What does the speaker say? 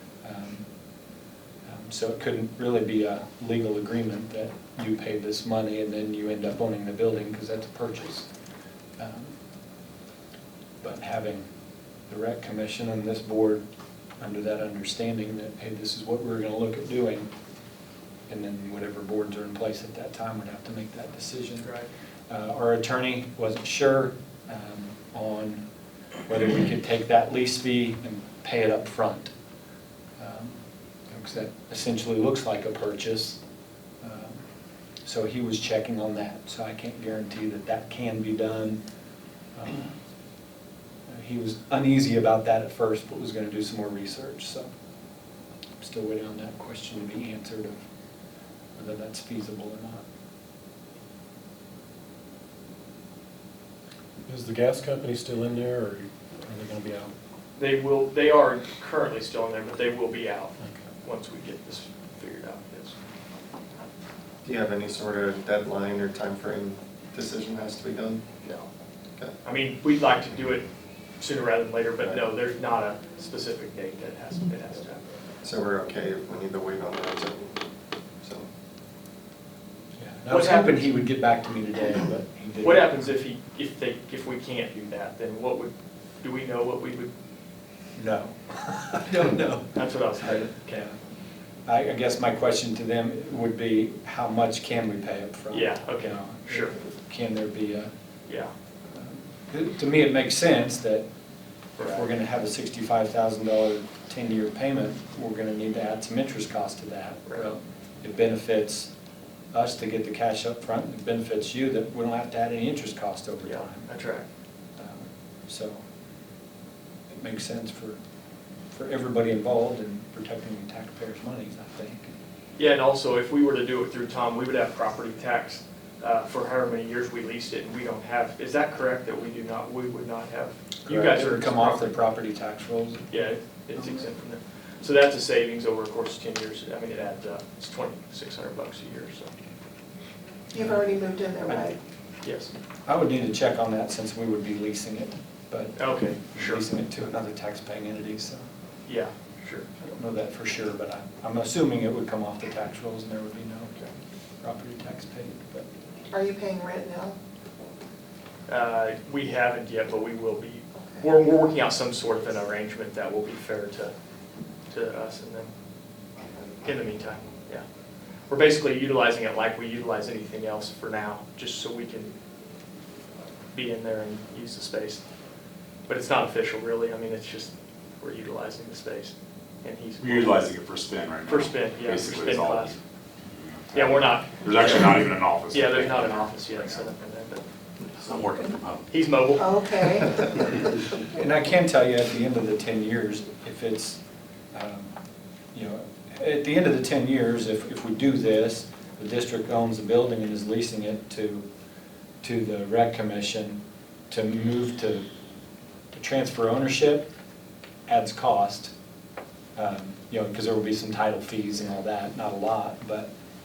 um, um, So it couldn't really be a legal agreement that you pay this money and then you end up owning the building, because that's a purchase. Um, But having the rec commission and this board under that understanding that, hey, this is what we're gonna look at doing, and then whatever boards are in place at that time would have to make that decision. Right. Uh, Our attorney wasn't sure um, on whether we could take that lease fee and pay it Um, up front, Because that essentially looks like a purchase. Um, So he was checking on that, so I can't guarantee that that can be done. Um, He was uneasy about that at first, but was gonna do some more research, so I'm still waiting on that question to be answered of whether that's feasible or not. Is the gas company still in there, or are they gonna be out? They will, they are currently still in there, but they will be out Okay. once we get this figured out, yes. Do you have any sort of deadline or timeframe decision has to be done? No. Okay. I mean, we'd like to do it sooner rather than later, but no, there's not a specific date that has, it has to happen. So we're okay if we need to wait on that, so, so, Yeah, and I was What happened- hoping he would get back to me today, but he didn't. What happens if he, if they, if we can't do that, then what would, do we know what we would, No. I don't know. that's what I was thinking. Yeah. I, I guess my question to them would be, how much can we pay upfront? Yeah, okay, You know, sure. Can there be a, Yeah, to me, it makes sense that if we're Right. gonna have a sixty-five thousand dollar ten-year payment, we're gonna need to add some interest cost to that. Right. Well, It benefits us to get the cash up front. it benefits you that we don't have to add any interest cost over yeah, time. that's right. Um, So it makes sense for, for everybody involved in protecting the taxpayers' monies, I think. Yeah, and also, if we were to do it through Tom, we would have property tax uh, for however many years we leased it, and we don't have, is that correct, that we do not, we would not have? You guys It are. would Come off the property tax rolls. Yeah, it's exempt from there. So that's a savings over a course of ten years, I mean, it adds up, it's twenty-six hundred bucks a year, so, You've already moved in there, right? yes, I would need to check on that since we would be leasing it, but okay, sure, leasing it to another taxpaying entity, so yeah, sure. I don't know that for sure, but I- I'm assuming it would come off the tax rolls and there would be no property tax paid, but. Are you paying rent now? Uh, We haven't yet, but we will be, we're, we're working out some sort of an arrangement that will be fair to, to us and them. In the meantime, yeah. We're basically utilizing it like we utilize anything else for now, just so we can be in there and use the space. But it's not official really, I mean, it's just, we're utilizing the space and he's. We're utilizing it for spin right now. For spin, yeah, for Basically, spin is all class. we- Yeah, we're not. There's actually not even an office. Yeah, there's not an office yet set up in there, but It's not working from home. he's mobile. Oh. Okay. And I can tell you, at the end of the 10 years, if it's, um, you know, at the end of the 10 years, if, if we do this, the district owns the building and is leasing it to, to the rec commission, to move to, to transfer ownership adds cost. Um, You know, because there will be some title fees and all that, not a lot, but